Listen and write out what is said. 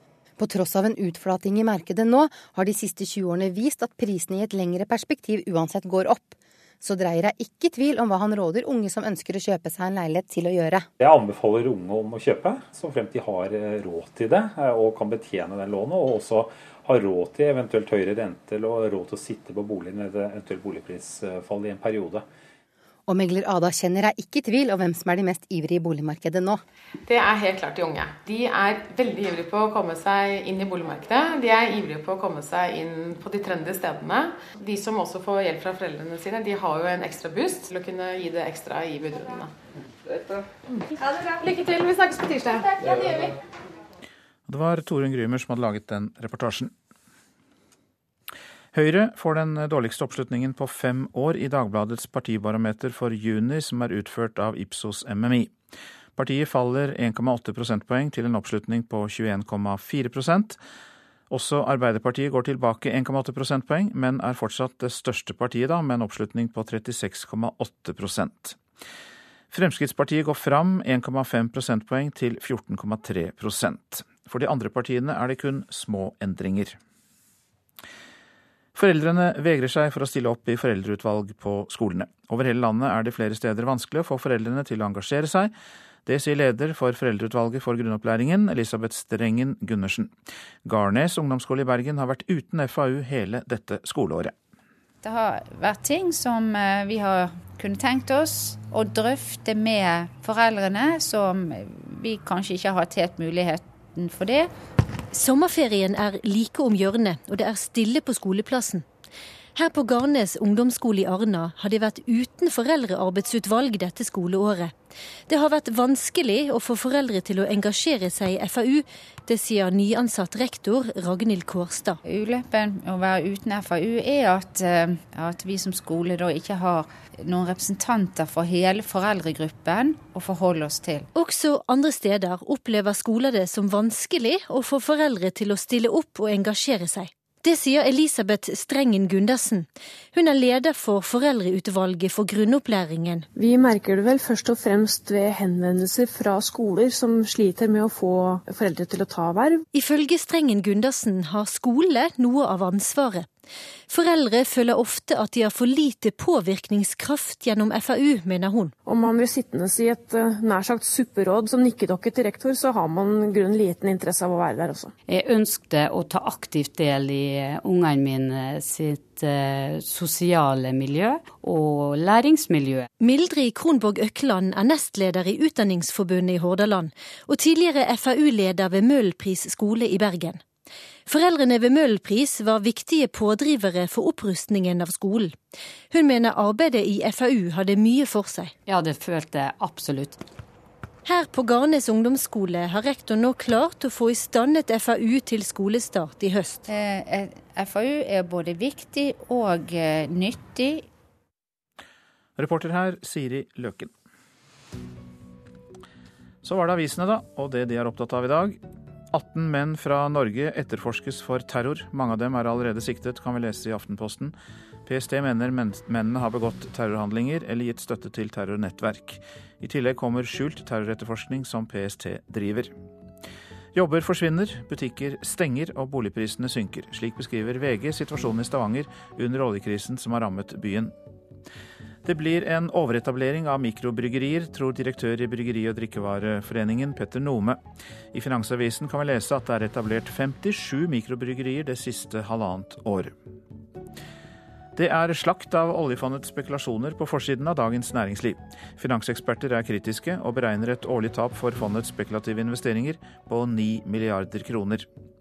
På tross av en utflating i markedet nå, har de siste 20 årene vist at prisene i et lengre perspektiv uansett går opp så dreier jeg ikke tvil om hva han råder unge som ønsker å kjøpe seg en leilighet til å gjøre. Jeg anbefaler unge om å kjøpe, så fremt de har eh, råd til det eh, og kan betjene den lånet. Og også har råd til eventuelt høyere rente eller råd til å sitte på boligen ved eventuelt boligprisfall i en periode. Og megler Ada Kjenner er ikke i tvil om hvem som er de mest ivrige i boligmarkedet nå. Det er helt klart de unge. De er veldig ivrige på å komme seg inn i boligmarkedet. De er ivrige på å komme seg inn på de trendy stedene. De som også får hjelp fra foreldrene sine, de har jo en ekstra boost til å kunne gi det ekstra i budrundene. Lykke til. Vi snakkes på tirsdag. Ja, det gjør vi. Det var Torunn Grymer som hadde laget den reportasjen. Høyre får den dårligste oppslutningen på fem år i Dagbladets partibarometer for juni, som er utført av Ipsos MMI. Partiet faller 1,8 prosentpoeng til en oppslutning på 21,4% Også Arbeiderpartiet går tilbake 1,8 prosentpoeng, men er fortsatt det største partiet, da, med en oppslutning på 36,8% Fremskrittspartiet går fram 1,5 prosentpoeng til 14,3% For de andre partiene er det kun små endringer. Foreldrene vegrer seg for å stille opp i foreldreutvalg på skolene. Over hele landet er det flere steder vanskelig å få foreldrene til å engasjere seg. Det sier leder for Foreldreutvalget for grunnopplæringen, Elisabeth Strengen Gundersen. Garnes ungdomsskole i Bergen har vært uten FAU hele dette skoleåret. Det har vært ting som eh, vi har kunnet tenkt oss å drøfte med foreldrene, som vi kanskje ikke har hatt helt muligheten for det. Sommerferien er like om hjørnet, og det er stille på skoleplassen. Her på Garnes ungdomsskole i Arna har de vært uten foreldrearbeidsutvalg dette skoleåret. Det har vært vanskelig å få foreldre til å engasjere seg i FAU. Det sier nyansatt rektor Ragnhild Kårstad. Ulempen å være uten FAU er at, eh, at vi som skole ikke har noen representanter for hele foreldregruppen å forholde oss til. Også andre steder opplever skoler det som vanskelig å få foreldre til å stille opp og engasjere seg. Det sier Elisabeth Strengen Gundersen. Hun er leder for Foreldreutvalget for grunnopplæringen. Vi merker det vel først og fremst ved henvendelser fra skoler som sliter med å få foreldre til å ta verv. Ifølge Strengen Gundersen har skole noe av ansvaret. Foreldre føler ofte at de har for lite påvirkningskraft gjennom FAU, mener hun. Om man blir sittende i et eh, nær sagt supperåd som nikkedokke til rektor, så har man grunn liten interesse av å være der også. Jeg ønskte å ta aktivt del i eh, ungene mine sitt eh, sosiale miljø og læringsmiljø. Mildrid Kronborg Økland er nestleder i Utdanningsforbundet i Hordaland, og tidligere FAU-leder ved Møhlenpris skole i Bergen. Foreldrene ved Møhlenpris var viktige pådrivere for opprustningen av skolen. Hun mener arbeidet i FAU hadde mye for seg. Ja, det følte jeg absolutt. Her på Garnes ungdomsskole har rektor nå klart å få i stand et FAU til skolestart i høst. Eh, FAU er både viktig og eh, nyttig. Reporter her Siri Løken. Så var det avisene, da, og det de er opptatt av i dag. 18 menn fra Norge etterforskes for terror. Mange av dem er allerede siktet, kan vi lese i Aftenposten. PST mener mennene har begått terrorhandlinger eller gitt støtte til terrornettverk. I tillegg kommer skjult terroretterforskning som PST driver. Jobber forsvinner, butikker stenger og boligprisene synker. Slik beskriver VG situasjonen i Stavanger under oljekrisen som har rammet byen. Det blir en overetablering av mikrobryggerier, tror direktør i Bryggeri- og drikkevareforeningen Petter Nome. I Finansavisen kan vi lese at det er etablert 57 mikrobryggerier det siste halvannet året. Det er slakt av oljefondets spekulasjoner på forsiden av Dagens Næringsliv. Finanseksperter er kritiske og beregner et årlig tap for fondets spekulative investeringer på 9 milliarder kroner.